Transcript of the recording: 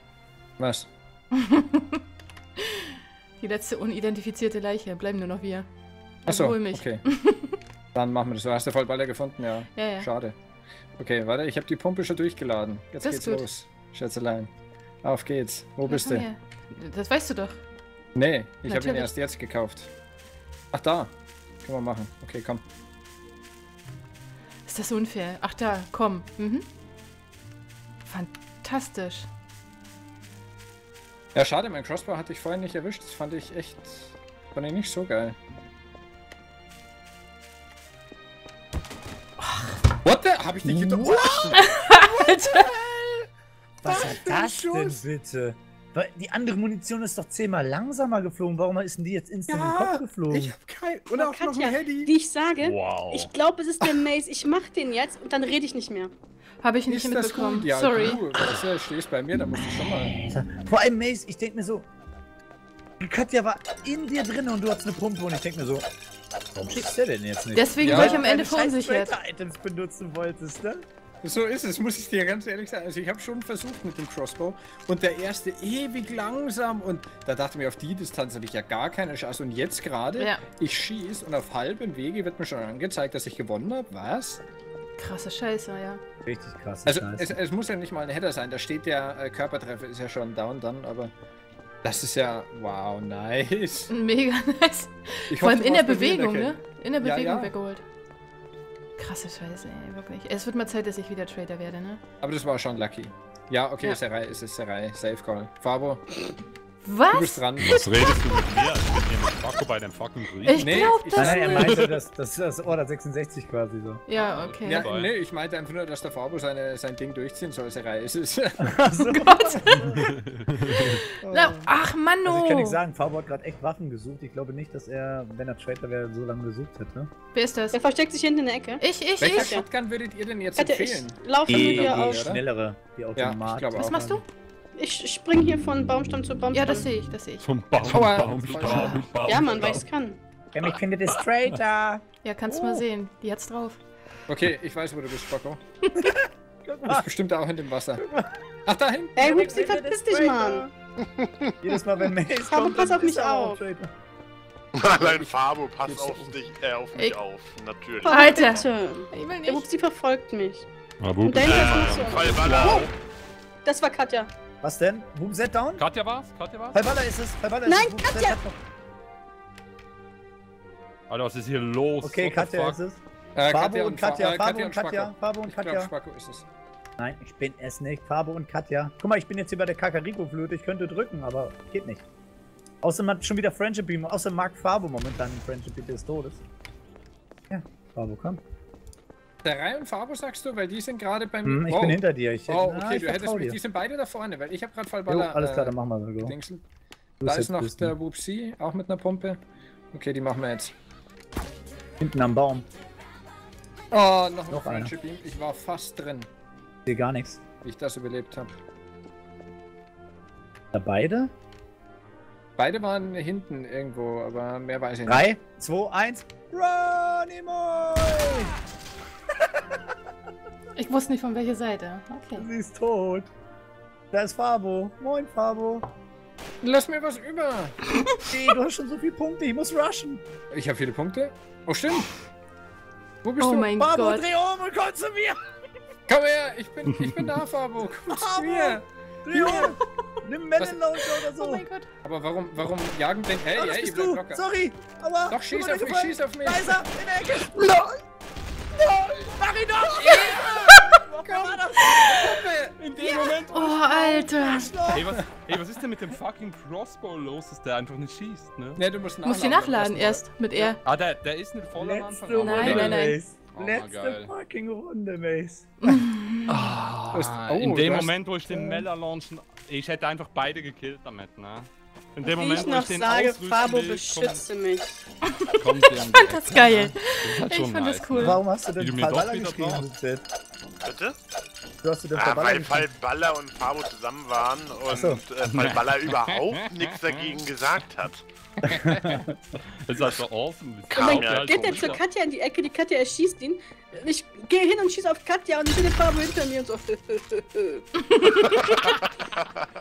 Was? Die letzte unidentifizierte Leiche. Bleiben nur noch wir. Achso, hol mich. okay. Dann machen wir das. Hast du Fallballer gefunden? Ja. Ja, ja. Schade. Okay, warte, ich habe die Pumpe schon durchgeladen. Jetzt Das geht's gut. los. Schätzelein. Auf geht's. Wo Ja, bist du? her. Das weißt du doch. Nee, ich habe ihn erst jetzt gekauft. Ach da. Können wir machen. Okay, komm. Ist das unfair? Ach da, komm. Mhm. Fantastisch. Ja, schade, mein Crossbow hatte ich vorhin nicht erwischt. Das fand ich echt. Fand ich nicht so geil. What the? Hab ich dich getroffen? Alter! Was war das denn bitte? Weil die andere Munition ist doch zehnmal langsamer geflogen. Warum ist denn die jetzt instant in den Kopf geflogen? ich hab kein. Und Aber auch noch ein Handy. die ich sage, Wow. ich glaube, es ist der Maze. Ich mach den jetzt und dann rede ich nicht mehr. Habe ich nicht Ist das mitbekommen. gut? Ja, Sorry. du, das, äh, stehst bei mir, da musst du schon mal. Vor allem Mace, ich denk mir so, die Katja war in dir drin und du hast eine Pumpe und ich denk mir so, warum schickst du denn jetzt nicht? Deswegen Ja. war ich am Ende verunsichert. Traitor-Items benutzen wolltest, ne? So ist es, muss ich dir ganz ehrlich sagen. Also ich habe schon versucht mit dem Crossbow und der erste ewig langsam und da dachte ich mir, auf die Distanz habe ich ja gar keine Chance. Und jetzt gerade, Ja. ich schieß und auf halbem Wege wird mir schon angezeigt, dass ich gewonnen habe. Was? Krasse Scheiße, ja. Richtig krass. Also es, es muss ja nicht mal ein Header sein, da steht der äh, Körpertreffer, ist ja schon down dann, aber das ist ja, wow, nice. Mega nice. Ich Vor allem in der Bewegung, ne? In der Ja, Bewegung ja. weggeholt. Krasse Scheiße, ey, wirklich. Es wird mal Zeit, dass ich wieder Trader werde, ne? Aber das war schon lucky. Ja, okay, Ja. Serai, es ist Serai, Safe Call. Fabo, du bist Was? dran. Was redest du mit mir? Ich bin hier mit Paco bei dem fucking Krieg. Ich Nee, glaub ich- das Nein, nein, er meinte, das, das ist das Order 66 quasi so. Ja, okay. Ja, nee, ich meinte einfach nur, dass der Fabo seine, sein Ding durchziehen soll. Serai ist es. Also, Gott. Na, ach, Manno. also ich kann nicht sagen, Fabo hat gerade echt Waffen gesucht. Ich glaube nicht, dass er, wenn er Traitor wäre, so lange gesucht hätte. Wer ist das? Der versteckt sich hinten in der Ecke. Ich, ich, Welcher ich. Shotgun würdet ihr denn jetzt Katja, ich empfehlen? laufe Die, mit dir die auf. oder? schnellere, die Ja, Automat. ich glaube Was auch. machst du? Ich spring hier von Baumstamm zu Baumstamm. Ja, das sehe ich, das sehe ich. Vom Baum, Aua. Baum, Baum, Baum. Ja, Mann, weil ich's kann. Ja, ich finde das Traitor. Ja, kannst du mal sehen. Die hat's drauf. Okay, ich weiß, wo du bist, Spocko. Guck Du bist bestimmt auch in dem Wasser. Ach, da hinten. Ey, finde verpiss dich. Mann. Jedes Mal, wenn Mace Fabo, kommt, pass auf mich ist auf. Allein Fabo, pass auf dich, äh, auf mich Ich- auf. Natürlich. Alter. Ich will Der nicht. Hupsi verfolgt mich. Aber Und dahinter ist noch so. Das war Katja. Was denn? Boom Set down? Katja war's? Katja war's? Fallballer ist es. Fallballer ist Nein, es. Set Katja! Alter, was ist hier los? Okay, What Katja ist es. Äh, Fabo und Katja. äh, Fabo und Spacko. Katja. Fabo und Ich glaube, Katja. Spacko ist es. Nein, ich bin es nicht. Fabo und Katja. Guck mal, ich bin jetzt hier bei der Kakariko-Flöte. Ich könnte drücken, aber geht nicht. Außerdem hat schon wieder Friendship Beam. Außer mag Fabo momentan den Friendship Beam des Todes. Ja, Fabo, komm. Der Reihe und Fabo sagst du, weil die sind gerade bei mir. Hm, ich Wow. bin hinter dir. Ich, Oh, Ah, okay, ich du hättest mich. dir. Die sind beide da vorne, weil ich habe gerade Jo, Fallballer. alles klar, äh, dann machen wir so. Dingsel. Da ist noch der Whoopsie, auch mit einer Pumpe. Okay, die machen wir jetzt. hinten am Baum. Oh, noch ein Noch. Friendship Beam. Ich war fast drin, Ich sehe gar nichts. wie ich das überlebt habe. Da beide? Beide waren hinten irgendwo, aber mehr weiß ich nicht. 3, 2, 1. Ronimo! Ich wusste nicht von welcher Seite. Okay. Sie ist tot. Da ist Fabo. Moin, Fabo. Lass mir was über. Ey, du hast schon so viele Punkte, ich muss rushen. Ich habe viele Punkte. Oh, stimmt. Wo bist Oh du? mein Fabo, Gott. dreh um und komm zu mir. Komm her, ich bin, ich bin da, Fabo. Komm zu mir. Dreh um. Nimm Melon Launcher oder so. Oh mein Gott. Aber warum, warum jagen denn... Hey, das hey, bist du. locker. Sorry, aber... Doch, schieß auf mich, schieß auf mich. Da ist er, in der Ecke. Nein. Nein. Mach ihn doch. In dem Moment... Oh, Alter. Arschloch. Ey was, ey, was ist denn mit dem fucking Crossbow los, dass der einfach nicht schießt, ne? Ne, du musst Du musst die nachladen erst mit R. Ah, der, der ist nicht voll am Letzte Anfang. Runde, Nein, nein, nein. Mace. Oh, Letzte geil. fucking Runde, Mace. Ah, oh, in dem Moment, wo ich den Meller launchen, ich hätte einfach beide gekillt damit, ne? In dem Wie Moment, ich wo noch ich sage, Fabo will, beschütze mich. kommt, kommt der um die fand das geil. Das Ich fand das cool. Warum hast du Wie denn wieder geschrieben. Luzet? Bitte? Du hast du denn Ah, weil? Fallballer und Fabo zusammen waren und so. äh, Fallballer überhaupt nichts dagegen gesagt hat. Das ist halt so. Das Und dann ja, geht er komisch. zur Katja in die Ecke, die Katja erschießt ihn. Ich gehe hin und schieße auf Katja und ich sehe den Fabo hinter mir und so.